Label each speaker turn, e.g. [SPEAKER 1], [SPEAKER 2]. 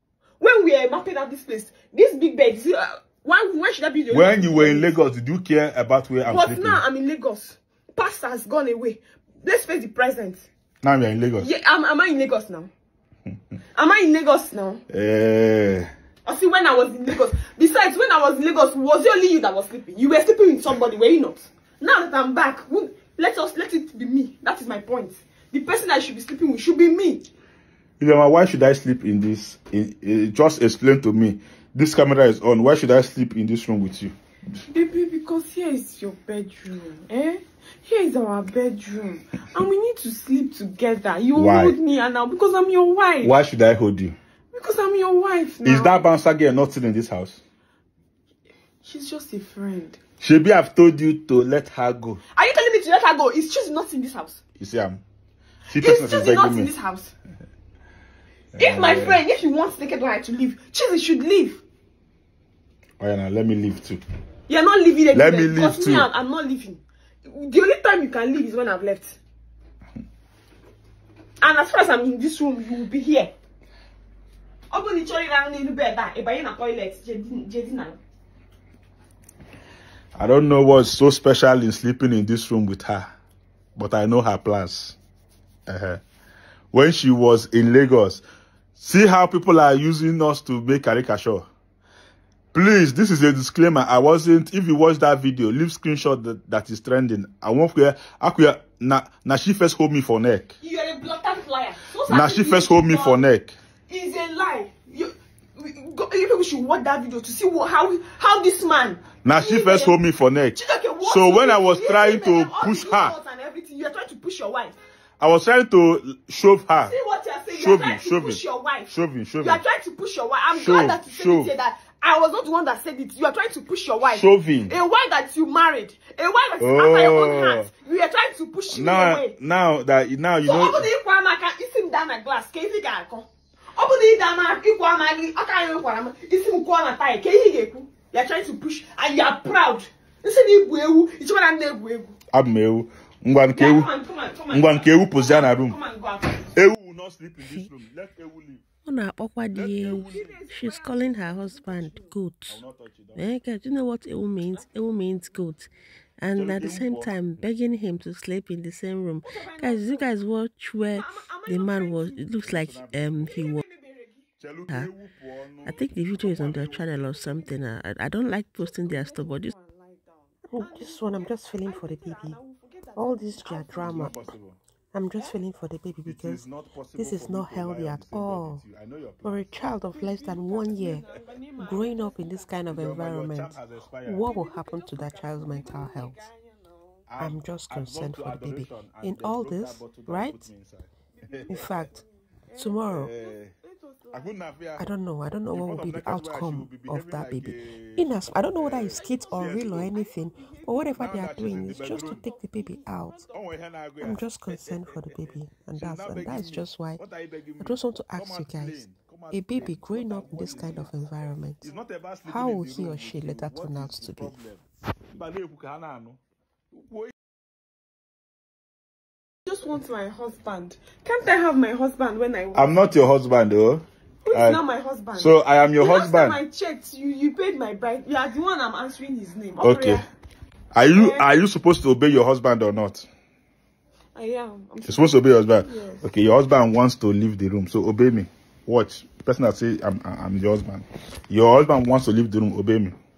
[SPEAKER 1] When we are mapping out this place, this big bed. Uh, why why should I be
[SPEAKER 2] When you were in? Lagos, did you care about where I'm
[SPEAKER 1] But
[SPEAKER 2] sleeping?
[SPEAKER 1] now I'm in Lagos. Past has gone away. Let's face the present.
[SPEAKER 2] Now you're in Lagos.
[SPEAKER 1] Yeah, am, am I in Lagos now? am I in Lagos now?
[SPEAKER 2] Eh,
[SPEAKER 1] I see when I was in Lagos. Besides, when I was in Lagos, was it only you that was sleeping? You were sleeping with somebody, were you not? Now that I'm back, who- let us let it be me. That is my point. The person I should be sleeping with should be me.
[SPEAKER 2] Ilema, why should I sleep in this? In, eh, just explain to me. This camera is on. Why should I sleep in this room with you?
[SPEAKER 1] Baby, because here is your bedroom, eh? Here is our bedroom, and we need to sleep together. You
[SPEAKER 2] Why?
[SPEAKER 1] hold me and now because I'm your wife.
[SPEAKER 2] Why should I hold you?
[SPEAKER 1] Because I'm your wife now.
[SPEAKER 2] Is that bouncer girl not still in this house?
[SPEAKER 1] She's just a friend.
[SPEAKER 2] Shebi, I've told you to let her go.
[SPEAKER 1] Are you telling me to let her go? Is she's not in this house?
[SPEAKER 2] You see, I'm.
[SPEAKER 1] Is
[SPEAKER 2] person
[SPEAKER 1] not in this house? If my friend, if she wants naked wife to leave, Chizzy should leave.
[SPEAKER 2] Oh, yeah, now let me leave too.
[SPEAKER 1] You're not leaving anywhere.
[SPEAKER 2] Let me leave
[SPEAKER 1] because
[SPEAKER 2] too.
[SPEAKER 1] Me, I'm, I'm not leaving. The only time you can leave is when I've left. And as far as I'm in this room, you will be here. Ọ bụrụ na ị chọrọ ịra n'elu bed a ị banye na toilet
[SPEAKER 2] I don't know what's so special in sleeping in this room with her, but I know her plans. Uh-huh. When she was in Lagos, see how people are using us to make caricature. Please, this is a disclaimer. I wasn't. If you watch that video, leave screenshot that, that is trending. I won't where Akuya na na she first hold me for neck.
[SPEAKER 1] you are a blatant liar so
[SPEAKER 2] Na she first hold me for neck.
[SPEAKER 1] is a lie you we- you should watch that video to see what, how how this man
[SPEAKER 2] Now she first hold me for neck.
[SPEAKER 1] Chideke,
[SPEAKER 2] So when I was
[SPEAKER 1] you-
[SPEAKER 2] trying to push her,
[SPEAKER 1] and everything you are trying to push your wife
[SPEAKER 2] I was trying to shove her.
[SPEAKER 1] see what you are saying you are
[SPEAKER 2] Shove
[SPEAKER 1] trying
[SPEAKER 2] it,
[SPEAKER 1] to
[SPEAKER 2] shove
[SPEAKER 1] push
[SPEAKER 2] it.
[SPEAKER 1] your wife
[SPEAKER 2] Shove it, shove
[SPEAKER 1] you are trying to push your wife I'm
[SPEAKER 2] Shove,
[SPEAKER 1] glad that you said
[SPEAKER 2] shove.
[SPEAKER 1] it that I was not the one that said it you are trying to push your wife
[SPEAKER 2] Shoving.
[SPEAKER 1] a wife that you married a wife that is after your own
[SPEAKER 2] Oh.
[SPEAKER 1] heart you are trying to push him
[SPEAKER 2] Now,
[SPEAKER 1] away
[SPEAKER 2] now that now you
[SPEAKER 1] so
[SPEAKER 2] know.
[SPEAKER 1] bụrụ na ịkwa ama aka isi m daa na glass ka isi ga-akọ ọ bụrụ na ịda ama ịkwa ama gị aka anyị nwekwara m isi m kwụọ na taya ka ihe ị ga-ekwu you are trying to push and you are proud nsị na igwu ewu ịchọba na ndị egwu egwu
[SPEAKER 2] Abụ m ewu. Ngwa nke ewu. Ngwa nke ewu pụzi ya na
[SPEAKER 1] out.
[SPEAKER 2] Ewu will not sleep in this room. Let ewu leave.
[SPEAKER 3] Ọ na-akpọkwa di ya ewu. She's calling her husband goat. Eh, do you know what ewu means? Ewu means goat. And at the same time, begging him to sleep in the same room. Guys, you guys watch where the man was, it looks like um he was. Huh? I think the video is on their channel or something. I, I don't like posting their stuff, but this, Oh, this one I'm just feeling for the baby. All this drama. I'm just feeling for the baby because this is not healthy at all. For a child of less than one year, growing up in this kind of environment, what will happen to that child's mental health? I'm just concerned for the baby. In all this, right? In fact, tomorrow, I don't know. I don't know what will be the outcome of that baby. In as I don't know whether it's kids or real or anything, but whatever they are doing is just to take the baby out. I'm just concerned for the baby, and that's and that's just why I just want to ask you guys: a baby growing up in this kind of environment, how will he or she later turn out to be?
[SPEAKER 1] Just want my husband. Can't I have my husband when I want?
[SPEAKER 2] I'm not your husband, though.
[SPEAKER 1] Who is
[SPEAKER 2] I-
[SPEAKER 1] not my husband?
[SPEAKER 2] So I am your
[SPEAKER 1] the last time
[SPEAKER 2] husband.
[SPEAKER 1] I checked, you you paid my bride. You are the one I'm answering his name.
[SPEAKER 2] Oh, okay.
[SPEAKER 1] Okoria.
[SPEAKER 2] Are you are you supposed to obey your husband or not?
[SPEAKER 1] I am. I'm
[SPEAKER 2] You're supposed to obey your husband.
[SPEAKER 1] Yes.
[SPEAKER 2] Okay, your husband wants to leave the room, so obey me. Watch. The person that say I'm I'm your husband. Your husband wants to leave the room, obey me.